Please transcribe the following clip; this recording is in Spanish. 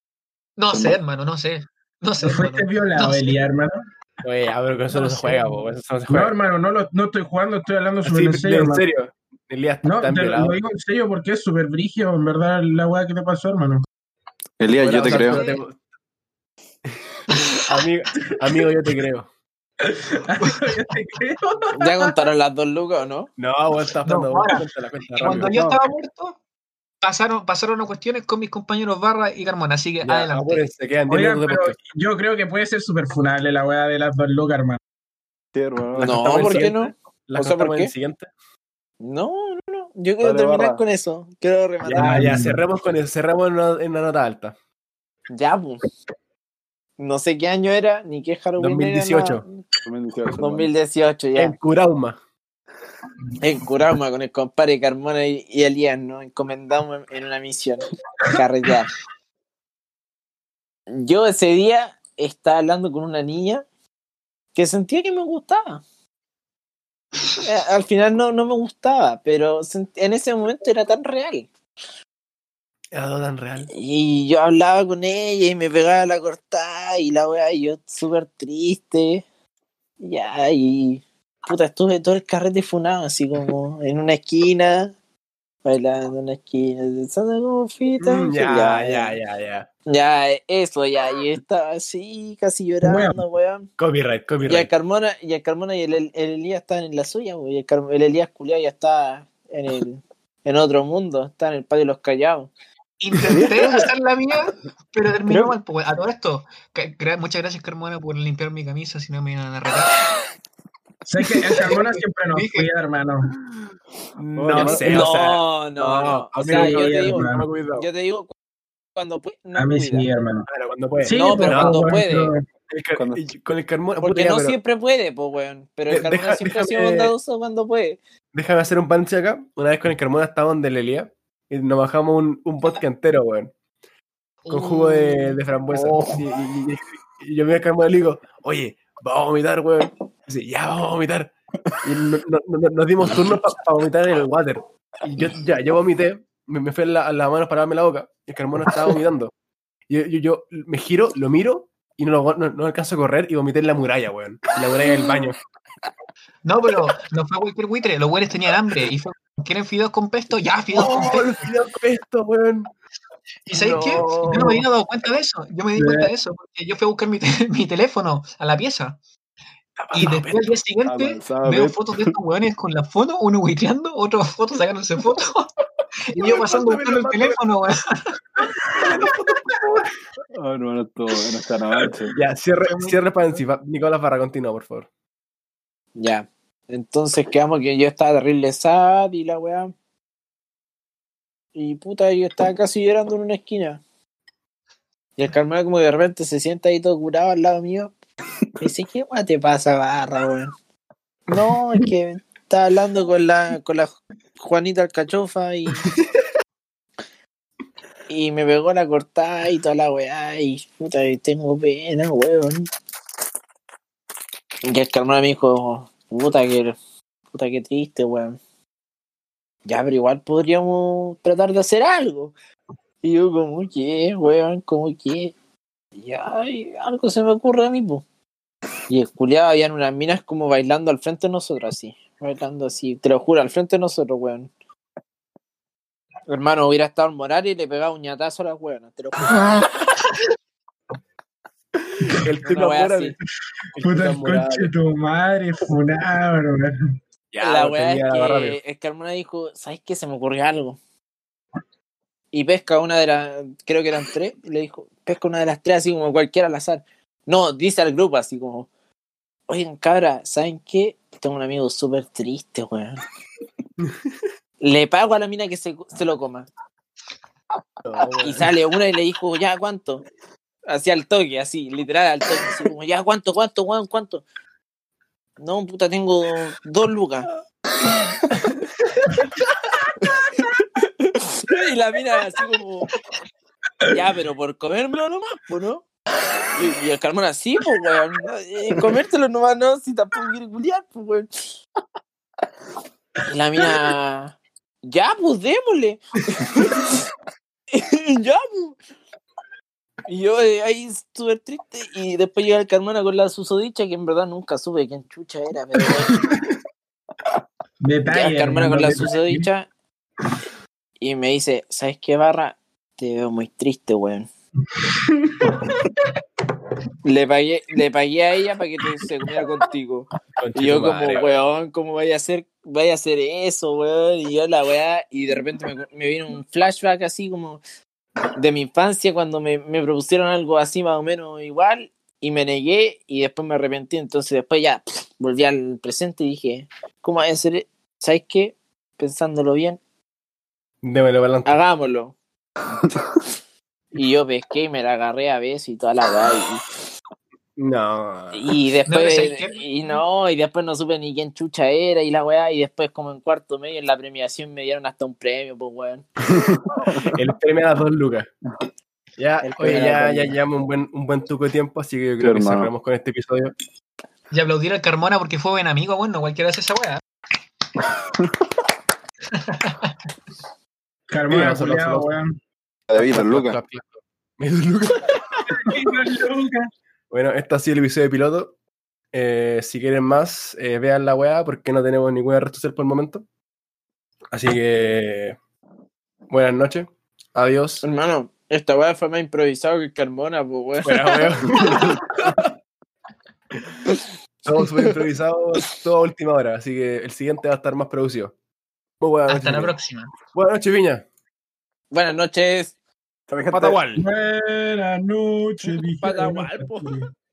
No sé, hermano, no sé. No sé, Tú hermano. fuiste violado, No sé. Elías, hermano. Oye, ah, pero con eso no, No se sé. juega, po, eso no se No, juega. hermano, no, lo, no estoy jugando, estoy hablando Así, sobre de- en serio, en hermano. serio. Elías No, tan te lo- violado. lo digo en serio porque es súper brigio, en verdad, la weá que te pasó, hermano. Elías, yo te Bueno, creo. o sea, no te- amigo, amigo, yo te creo. Yo te creo. ¿Ya contaron las dos lucas o no? No, vos estás No, dando ahora, cuenta, cuenta Y rápido. cuando yo No. estaba muerto, pasaron, pasaron las cuestiones con mis compañeros Barra y Carmona, así que Ya, adelante. apúrense, quedan 10 Oigan, minutos de pero podcast. yo creo que puede ser súper funable la weá de las dos lucas, hermano. Sí, hermano. No, contamos ¿por qué siempre. no? ¿Las o sea, ¿por contamos en el qué? siguiente? No, no, no. Yo quiero Dale, terminar barra. con eso. Quiero rematar. Ya, ya, cerremos con eso, cerremos en una, en una nota alta. Ya, pues. No sé qué año era, ni qué Halloween era, 2018. nada. También decía eso, hermano. 2018, ya. En Curauma. En Curauma, con el compadre Carmona y, y Elías, nos encomendamos en, en una misión. Carretear. Yo ese día estaba hablando con una niña que sentía que me gustaba. Eh, Al final no, no me gustaba, pero sent- en ese momento era tan real. Era todo tan real. Y yo hablaba con ella y me pegaba la cortada y la weá, y yo súper triste. Ya, y puta, estuve todo el carrete funado, así como en una esquina, bailando en una esquina, pensando como fita. Mm, Ya, ya, ya, ya. Ya, eso, ya, y estaba así, casi llorando, weón. Copyright, Y el copyright. Carmona, y el Carmona y el, el- el Elías están en la suya, weón. y El, Car- el Elías culiao ya está en el en otro mundo, está en el patio de los callados. Intenté hacer la mía, pero terminó Creo- mal. pues, weón. A todo esto, ca- gra- muchas gracias, Carmona, por limpiar mi camisa, si no me iban a retar. Sé que el Carmona siempre nos cuida, hermano. Oh, No sé, no, o sea. no, no, no, O a mí sea, no yo te había digo, hermano. no me cuido. yo te digo cu- cuando puede, no A mí cuida. Eh, sí, hermano. Claro, cuando puede. Sí, No, pero pues, cuando weón, puede. pero- El car- Cuando- y- Con el Carmona. puta, Porque ya, no pero siempre puede, pues weón. Pero el De- Carmona deja- siempre ha sido déjame- bondadoso cuando puede. Déjame hacer un panche acá. Una vez con el Carmona estaba donde Lelia y nos bajamos un, un vodka entero, weón. Con jugo Eh, de, de frambuesa. Y, y- y- y yo me al Carmona y le digo, oye, vamos a vomitar, weón. Y dice, ya vamos a vomitar. Y no- no- no- nos dimos turnos para vomitar en el water. Y yo, ya, yo vomité, me, me fui a, la- a las manos para darme la boca. Y el Carmona estaba vomitando. Y yo, yo, yo me giro, lo miro y no, lo agu- no, no alcanzo a correr y vomité en la muralla, weón. En la muralla del baño. No, pero no fue cualquier buitre, los güeyes tenían hambre y fue, ¿quieren fideos con pesto? Ya, fideos Oh, Oh, con pesto. esto, weón! ¿Y sabéis qué? Yo no me había dado cuenta de eso. Yo me di Eh. cuenta de eso porque yo fui a buscar mi, te- mi teléfono a la pieza y después al día siguiente Avanzado, veo ven. fotos de estos hueones con la foto, uno buitreando, otro foto sacándose fotos y yo pasando buscando el teléfono, weón. Oh, hermano, esto no está nada macho. Ya, cierre, Fue muy- cierre para encima. Nicolás Barra, continúa, por favor. Ya. Entonces quedamos que yo estaba terrible sad y la weá. Y puta, yo estaba casi llorando en una esquina. Y el Carmona como que de repente se sienta ahí todo curado al lado mío. Y dice, ¿qué weá te pasa, barra, weón? No, es que estaba hablando con la, con la Juanita Alcachofa y. Y me pegó la cortada y toda la weá. Y puta, y tengo pena, weón. Y el Carmona me dijo, puta que, puta que triste, weón. Ya, pero igual podríamos tratar de hacer algo. Y yo, como que, weón, como que. Ya, y algo se me ocurre a mí, po. Y el culiado habían unas minas como bailando al frente de nosotros, así. Bailando así, te lo juro, al frente de nosotros, weón. Hermano, hubiera estado el Morales y le pegaba un ñatazo a las weonas, te lo juro. El una Tuca wea Mora. así. el Puta Tuca el Mora. coche de tu madre, funado, hermano. Ya, la lo weá es tenía la barra, que pero- el Carmona dijo, ¿sabes qué? Se me ocurrió algo. Y pesca una de las, creo que eran tres, y le dijo, pesca una de las tres así como cualquiera al azar. No, dice al grupo así como, oigan cabra, ¿saben qué? Tengo un amigo súper triste, weón. le pago a la mina que se, se lo coma. No, Oh, weón. Y sale una y le dijo, ya, ¿cuánto? Así al toque, así, literal al toque. Así como, ya, ¿cuánto, cuánto, weón, cuánto? No, puta, tengo dos lucas. y la mina así como, ya, pero por comérmelo nomás, pues, ¿no? Y, y el Carmona, sí, pues, weón. ¿no? Eh, comértelo nomás, no, si tampoco quiere culiar, pues, weón. Y la mina, ya, pues, démosle. ya, po. Y yo eh, ahí súper triste. Y después llega el Carmona con la susodicha, que en verdad nunca supe quién chucha era. Pero bueno, llega Detalle. el Carmona hermano, con la detalle. susodicha y me dice: ¿Sabes qué, Barra? Te veo muy triste, weón. le, pagué, le pagué a ella para que te- se comiera contigo. Conche Y yo tu como, madre, weón. weón, ¿cómo vaya a hacer, vaya a hacer eso, weón? Y yo la weá, y de repente me, me vino un flashback así como de mi infancia cuando me, me propusieron algo así más o menos igual y me negué y después me arrepentí. Entonces después ya pff, volví al presente y dije, ¿cómo vaya a ser? ¿Sabes qué? Pensándolo bien, Démelo para adelante. hagámoslo. y yo pesqué y me la agarré a besos y toda la weá. y- No. y pero después, ¿sabes qué? y no, y después no supe ni quién chucha era y la weá, y después como en cuarto medio en la premiación me dieron hasta un premio, pues weón. El premio a las dos lucas. Ya, El oye, premio a las ya, dos ya lucas. llevamos un buen, un buen tuco de tiempo, así que yo creo que hermano. cerramos con este episodio. Y aplaudir al Carmona porque fue buen amigo, bueno, cualquiera hace esa weá. Sí, Carmona, no, se lo- se lo- culiao, weón. David, Lucas. Clap, clap, clap. Me hizo Lucas. Bueno, este ha sido el episodio de piloto. Eh, si quieren más, eh, vean la weá porque no tenemos ninguna red social por el momento. Así que buenas noches. Adiós. Hermano, esta weá fue más improvisado que Carmona, pues weón. Buenas weón. Todo súper improvisado, toda última hora. Así que el siguiente va a estar más producido. Muy buenas Hasta la noches, Viña. próxima. Buenas noches, Viña. Buenas noches. Patagual. Buenas noches, dije. Patagual, po. Buenas